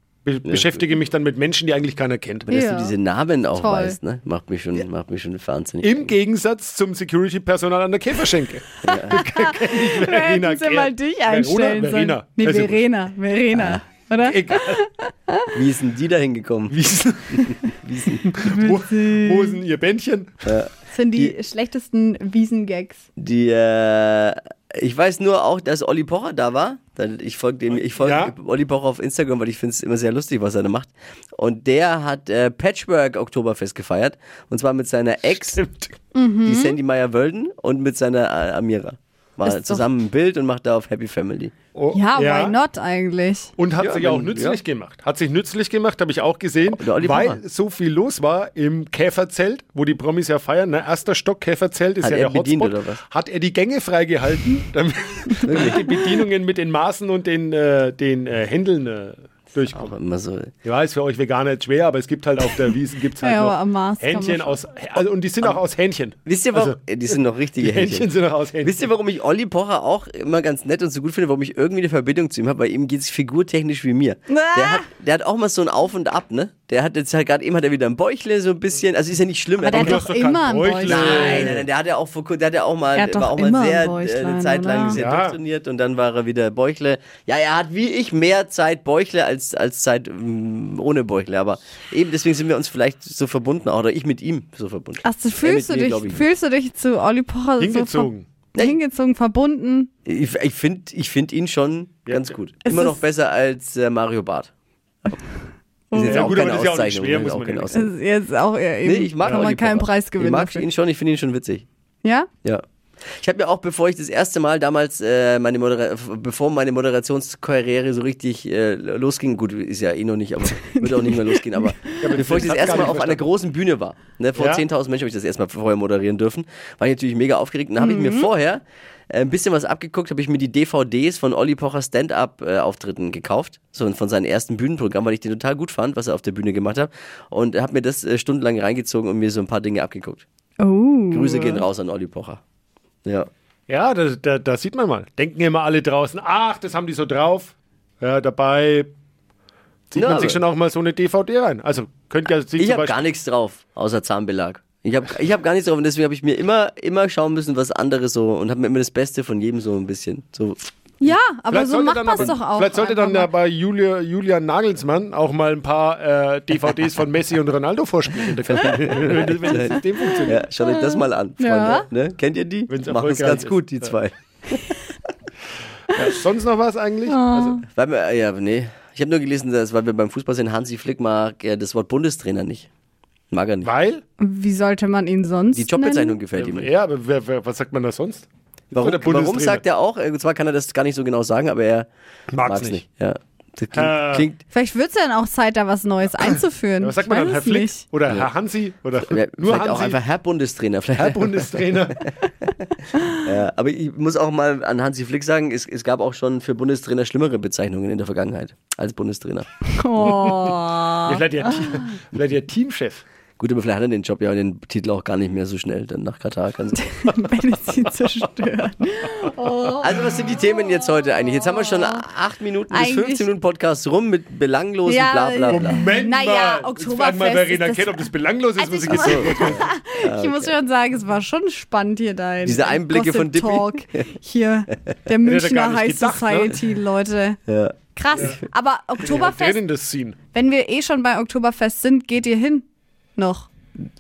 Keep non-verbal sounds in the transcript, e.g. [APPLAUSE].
be beschäftige mich dann mit Menschen, die eigentlich keiner kennt. Dass Ja. du diese Namen auch Toll. weißt, ne? Macht mich schon, macht mich schon wahnsinnig. Im Gegensatz zum Security-Personal an der Käferschenke. [LAUGHS] Verena Hätten sie Kehrt. mal dich Verona? einstellen sollen. Verena. Nee, Also gut. Verena. Verena. Oder? Egal. Wie ist denn die da hingekommen? Wiesen. [LAUGHS] Wo, wo ist denn ihr Bändchen? [LAUGHS] Das sind die, schlechtesten Wiesengags. Die, äh, ich weiß nur auch, dass Olli Pocher da war. Dann- Ich folge dem, ich folge Ja. Olli Pocher auf Instagram, weil ich finde es immer sehr lustig, was er da macht. Und der hat äh, Patchwork Oktoberfest gefeiert. Und zwar mit seiner Ex, die Sandy Meyer Wölden, und mit seiner äh, Amira. Mhm. Ist War doch- zusammen ein Bild und macht da auf Happy Family. Oh, Ja, why not eigentlich? Und hat Ja, sich wenn- auch nützlich ja. Oh, gemacht. Hat sich nützlich gemacht, habe ich auch gesehen, Der Olli Pocher. weil so viel los war im Käferzelt, wo die Promis ja feiern. Ne? Erster Stock Käferzelt ist Hat ja er der Hotspot. bedient oder was? Hat er die [LAUGHS] Gänge freigehalten, damit [LAUGHS] die Bedienungen mit den Maßen und den, äh, den äh, Händeln äh, durchkommen. Auch immer so. Ich weiß, für euch Veganer ist schwer, aber es gibt halt auf der Wiesen gibt's halt Ja, aber noch am Mars kann man Hähnchen schon- aus, also, und die sind auch aus Hähnchen. Wisst ihr, warum? Also, Äh, die sind noch richtige die Hähnchen sind auch aus Hähnchen. Wisst ihr, warum ich Olli Pocher auch immer ganz nett und so gut finde, warum ich irgendwie eine Verbindung zu ihm habe? Bei ihm geht es figurtechnisch wie mir. Der, hat, der hat auch mal so ein Auf und Ab, ne? Der hat jetzt halt gerade eben hat er wieder ein Bäuchle so ein bisschen. Also ist ja nicht schlimm. Aber der er hat hat doch hast doch kein immer ein Bräuchlein. Bäuchlein. Nein, nein, nein, der hat ja auch vor kurzem, der hat ja auch mal, Äh. Er hat doch war auch immer mal ein sehr, äh, Bäuchlein, eine Zeit lang oder? sehr Ja. durchtrainiert und dann war er wieder Bäuchle. Ja, er hat wie ich mehr Zeit Bäuchle als, als Zeit mm, ohne Bäuchle, aber eben deswegen sind wir uns vielleicht so verbunden, auch, oder ich mit ihm so verbunden. Ach, so, Er mit fühlst, du mir, dich, glaub ich, nicht. fühlst du dich zu Olli Pocher Hingezogen. so ver hingezogen, verbunden? Ich, ich finde ich find ihn schon ganz gut. Immer ist- Oh. noch besser als äh, Mario Barth. Ist jetzt Ja, auch gut, aber keine das ist ja auch nicht Auszeichnung. schwer, ist muss auch man keine ja Das Auszeichnung. ist jetzt auch eher eben. Nee, ich mag kann man Olli keinen Pocher. Preis gewinnen. Ich mag dafür. ihn schon, ich finde ihn schon witzig. Ja? Ja. Ich habe ja auch, bevor ich das erste Mal damals, äh, meine Modera bevor meine Moderationskarriere so richtig äh, losging, gut, ist ja eh noch nicht, [LAUGHS] aber wird auch nicht mehr losgehen, aber bevor ich das das hat's erste gar Mal nicht auf einer großen Bühne war, ne, vor Ja. 10.000 Menschen habe ich das erstmal vorher moderieren dürfen, war ich natürlich mega aufgeregt und dann habe Mhm. ich mir vorher äh, ein bisschen was abgeguckt, habe ich mir die DVDs von Olli Pocher Stand-Up-Auftritten gekauft, so von seinem ersten Bühnenprogramm, weil ich den total gut fand, was er auf der Bühne gemacht hat und habe mir das äh, stundenlang reingezogen und mir so ein paar Dinge abgeguckt. Oh. Grüße Mhm. gehen raus an Olli Pocher. Ja. Ja, da, da, da sieht man mal. Denken immer alle draußen, ach, das haben die so drauf. Ja, dabei zieht Ja, man aber- sich schon auch mal so eine DVD rein. Also könnt ihr sich Ich zum habe Beispiel. gar nichts drauf, außer Zahnbelag. Ich habe ich hab gar nichts drauf und deswegen habe ich mir immer, immer schauen müssen, was andere so und habe mir immer das Beste von jedem so ein bisschen. So, Ja, aber Vielleicht so sollte Also macht dann man es aber- doch auch. Vielleicht sollte dann einfach ja mal. bei Julia, Julian Nagelsmann auch mal ein paar äh, DVDs von Messi und Ronaldo [LAUGHS] vorspielen. wenn, das- wenn das System funktioniert. ja, schaut euch das mal an, Freunde. Ja. Ne? Kennt ihr die? Wenn's Machen es erfolgreich ganz ist. gut, die Ja. zwei. Ja, sonst noch was eigentlich? Also, Weil wir, äh, ja, nee. Ich habe nur gelesen, dass, weil wir beim Fußball sind, Hansi Flick mag äh, das Wort Bundestrainer nicht. Mag er nicht. weil? Wie sollte man ihn sonst? Die Jobbezeichnung nennen? gefällt ihm nicht. Ja, aber wer, wer, was sagt man da sonst? Warum, Oder warum Bundestrainer. sagt er auch? äh, Und zwar kann er das gar nicht so genau sagen, aber er Mag's mag's nicht. nicht. Ja. Das klingt, Äh. klingt Vielleicht wird es dann auch Zeit, da was Neues einzuführen. Ja, was sagt Ich man dann, weiß Herr es Flick? nicht. Oder Herr Hansi? Oder Äh, Ja, nur vielleicht auch Hansi? einfach Herr Bundestrainer. Vielleicht. Herr [LAUGHS] Bundestrainer. [LAUGHS] ja, aber ich muss auch mal an Hansi Flick sagen, es, es gab auch schon für Bundestrainer schlimmere Bezeichnungen in der Vergangenheit als Bundestrainer. [LAUGHS] Oh. Ja, vielleicht, ja, vielleicht ja Teamchef. Gut, aber vielleicht hat er den Job ja und den Titel auch gar nicht mehr so schnell dann nach Katar. Kann sein. wenn es ihn zerstört. [LAUGHS] Oh. also was sind die Themen jetzt heute eigentlich? Jetzt haben wir schon acht Minuten bis Eigentlich- 15 Minuten Podcast rum mit belanglosen Ja, Blablabla. Bla, [LAUGHS] bla. Moment Naja, mal. Jetzt Oktoberfest fragen wir Verena ist das- Kehrt, ob das belanglos ist, Also was ich ich jetzt muss- sage. Ich muss schon sagen, es war schon spannend hier dein. Ah, Diese dein Einblicke Gossip von Dippy. [LAUGHS] Talk hier, der Münchner gar High nicht gedacht, ne? Society, Leute. Ja. Krass. Aber Wer Oktoberfest, denn das ziehen? wenn wir eh schon bei Oktoberfest sind, geht ihr hin. Noch.